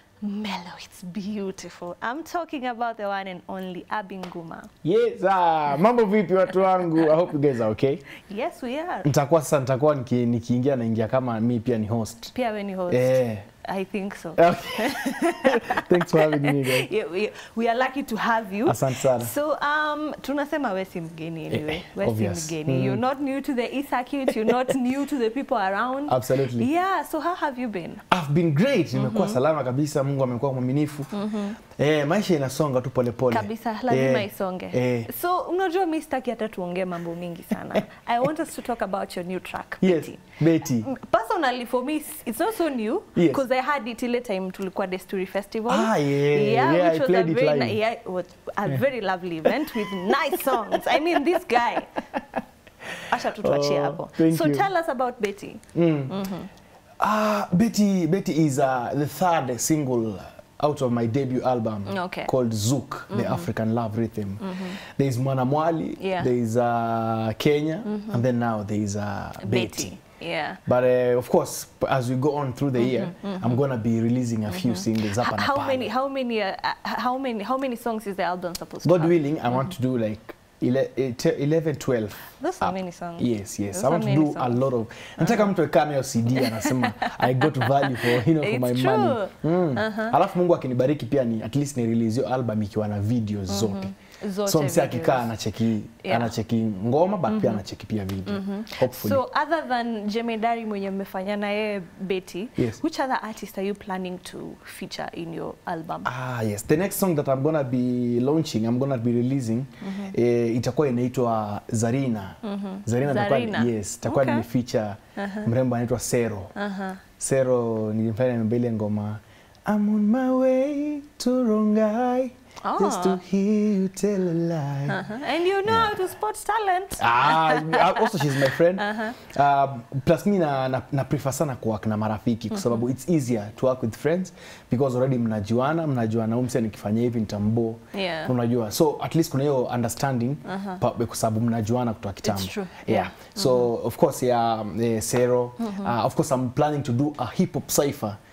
mellow. It's beautiful. I'm talking about the one and only abinguma Nguma. Yes, ah, mambo vipi watu wangu? I hope you guys are okay. Yes, we are. Nitakuwa sasa nitakuwa niki, nikiingia naingia kama mi pia ni host. Pia we ni host. Eh. I think so. Okay. Thanks for having me guys. Yeah, we, we are lucky to have you. Asante sana. So um, tunasema we si mgeni anyway. Eh, We si mgeni. Mm. You're not new to the e-circuit. You're not new to the people around. Absolutely. Yeah, so how have you been? I've been great. Nimekuwa salama kabisa. Mungu amekuwa mwaminifu. Eh, maisha inasonga tu polepole. Kabisa, lazima Eh, isonge. Eh, So unajua mimi sitaki hata tuongee mambo mingi sana. I want us to talk about your new track. Betty. yes, Betty. Personally for me it's- it's not so new Yes. I had it ile time tulikuwa Desturi Festival. Ah, yeah, yeah, yeah which I was played a it very live. yeah, it was a very lovely event with nice songs. I mean this guy. Acha tutuachie Oh, hapo. thank So you. tell us about Betty. Mm. Mm -hmm. Uh, Betty, Betty is uh, the third single out of my debut album Okay. called Zouk, the African Love Rhythm. Mm -hmm. There is Mwanamwali, Yeah. there is uh, Kenya, mm -hmm. and then now there is uh, Betty. Betty. Yeah. But uh, of course, as we go on through the mm -hmm, year, mm -hmm. I'm gonna be releasing a few singles up and How up. many how many uh, uh, how many how many songs is the album supposed God to God willing, I want to do like ele- eh, te- 11, 12. Those are up. many songs. Yes, yes. Those I want to do songs. a lot of. Nataka mtu akaa nayo CD anasema I got value for you know for my true. money. Mm. uh -huh. Alafu Mungu akinibariki pia ni at least ni release hiyo album ikiwa na videos zote. Zote So msi akikaa anacheki Yeah. anacheki ngoma but mm -hmm. pia anacheki pia video. mm -hmm. Hopefully. So other than Jemedari mwenye mmefanya na yeye Betty, Yes. which other artist are you planning to feature in your album? Ah, yes. The next song that I'm gonna be launching, I'm gonna be releasing mm -hmm. eh, itakuwa inaitwa Zarina. mm -hmm. Zarina itakuwa Zarina. yes, itakuwa Okay. nimefeature mrembo anaitwa Sero. uh -huh. Sero nilimfanya mbele ngoma I'm on my way to Rongai just to hear you tell a lie. Uh-huh. And you know how to spot talent. Ah, also she's my friend. Uh, plus mi na, na, na prefer sana kuwork na marafiki kwa sababu it's easier to work with friends because already mnajuana, mnajuana umse nikifanya hivi nitambo. Yeah. Unajua. So at least kuna hiyo understanding uh -huh. kwa sababu mnajuana kutoka kitambo. It's true. Yeah. Yeah. So of course yeah, eh, Sero. Mm -hmm. Uh, of course I'm planning to do a hip hop cipher.